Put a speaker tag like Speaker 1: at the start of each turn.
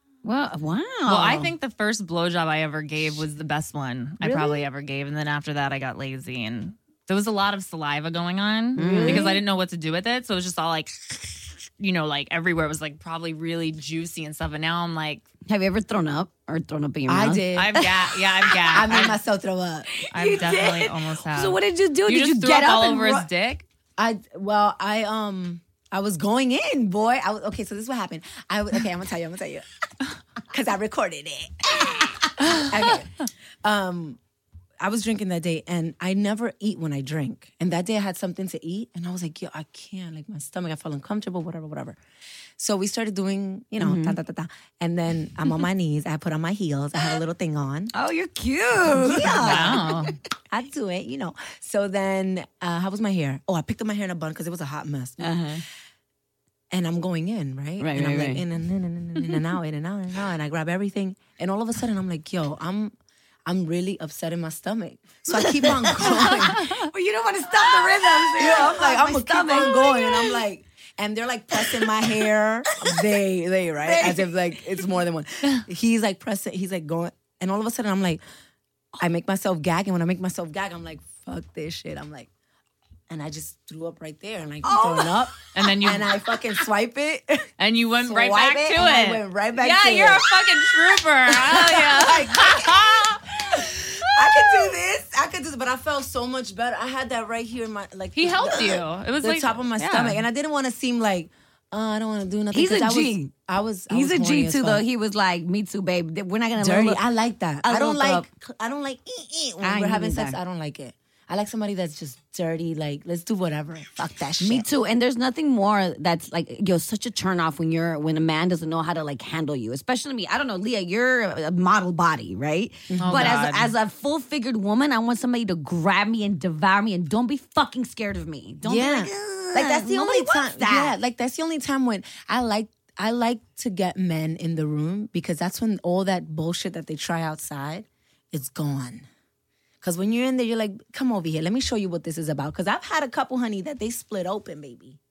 Speaker 1: well, wow.
Speaker 2: Well, I think the first blowjob I ever gave was the best one I probably ever gave, and then after that, I got lazy and there was a lot of saliva going on because I didn't know what to do with it, so it was just all like, you know, like everywhere was like probably really juicy and stuff. And now I'm like,
Speaker 1: Have you ever thrown up or thrown up in your mouth?
Speaker 3: I did.
Speaker 2: Uh-huh. I've got, yeah, I've got,
Speaker 3: I made
Speaker 2: I've,
Speaker 3: myself throw up.
Speaker 2: I've definitely almost have.
Speaker 1: So what did you do?
Speaker 2: you
Speaker 1: did
Speaker 2: just
Speaker 1: you
Speaker 2: threw
Speaker 1: get
Speaker 2: up
Speaker 1: up
Speaker 2: all
Speaker 1: and
Speaker 2: over
Speaker 1: ru-
Speaker 2: his dick?
Speaker 3: I well, I um, I was going in, boy. I was okay. So this is what happened. I w- okay. I'm gonna tell you. I'm gonna tell you because I recorded it. okay. Um, I was drinking that day, and I never eat when I drink. And that day, I had something to eat, and I was like, yo, I can't. Like my stomach, I felt uncomfortable. Whatever, whatever. So we started doing, you know, ta ta ta ta. And then I'm on my knees. I put on my heels. I had a little thing on.
Speaker 1: Oh, you're cute.
Speaker 3: Yeah.
Speaker 2: Wow.
Speaker 3: I do it, you know. So then, uh, how was my hair? Oh, I picked up my hair in a bun because it was a hot mess.
Speaker 1: Uh-huh.
Speaker 3: And I'm going in, right?
Speaker 1: Right,
Speaker 3: and I'm
Speaker 1: right,
Speaker 3: like
Speaker 1: right.
Speaker 3: in and in and in and in and out, in and out, in and out. And I grab everything. And all of a sudden I'm like, yo, I'm I'm really upset in my stomach. So I keep on going.
Speaker 1: well, you don't want to stop the rhythm.
Speaker 3: Yeah, I'm like, I'm gonna keep
Speaker 1: Oh
Speaker 3: on going, and I'm like, and they're like pressing my hair. they, they, right? As if like it's more than one. He's like pressing. He's like going, and all of a sudden I'm like, I make myself gag, and when I make myself gag, I'm like, fuck this shit. I'm like, and I just threw up right there and like throwing up.
Speaker 2: And then you
Speaker 3: And I fucking swipe it.
Speaker 2: and you went right
Speaker 3: swipe
Speaker 2: back
Speaker 3: it,
Speaker 2: to
Speaker 3: and I
Speaker 2: it.
Speaker 3: went right back
Speaker 2: yeah,
Speaker 3: to
Speaker 2: you're
Speaker 3: it.
Speaker 2: a fucking trooper. Hell yeah.
Speaker 3: Like, I could do this. I could do this, but I felt so much better. I had that right here in my like.
Speaker 2: He
Speaker 3: the-
Speaker 2: helped
Speaker 3: the-
Speaker 2: you. It was
Speaker 3: the
Speaker 2: like
Speaker 3: top of my
Speaker 2: yeah.
Speaker 3: stomach, and I didn't want to seem like oh, I don't want to do nothing.
Speaker 1: He's a
Speaker 3: 'cause I was-
Speaker 1: G.
Speaker 3: I was. I
Speaker 1: He's
Speaker 3: was
Speaker 1: a
Speaker 3: horny
Speaker 1: G
Speaker 3: as
Speaker 1: too, though.
Speaker 3: fuck.
Speaker 1: He was like, "Me too, babe. We're not gonna
Speaker 3: dirty.
Speaker 1: let-
Speaker 3: I like that.
Speaker 1: I
Speaker 3: I, don't
Speaker 1: look
Speaker 3: like.
Speaker 1: up.
Speaker 3: I don't like. Eh, eh, when
Speaker 1: I
Speaker 3: we're
Speaker 1: ain't
Speaker 3: having
Speaker 1: either.
Speaker 3: sex, I don't like it. I like somebody that's just dirty. Like let's do whatever. Fuck that shit.
Speaker 1: Me too. And there's nothing more that's like yo such a turn off when you're when a man doesn't know how to like handle you, especially me. I don't know, Leah, you're a model body, right?
Speaker 3: Oh,
Speaker 1: but
Speaker 2: God.
Speaker 1: as as a full figured woman, I want somebody to grab me and devour me, and don't be fucking scared of me. Don't
Speaker 3: yeah.
Speaker 1: be like, "Ugh,
Speaker 3: Like that's the
Speaker 1: nobody
Speaker 3: only time.
Speaker 1: wants that.
Speaker 3: Yeah, like that's the only time when I like I like to get men in the room because that's when all that bullshit that they try outside is gone. Cause when you're in there, you're like, come over here, let me show you what this is about. Cause I've had a couple, honey, that they split open, baby.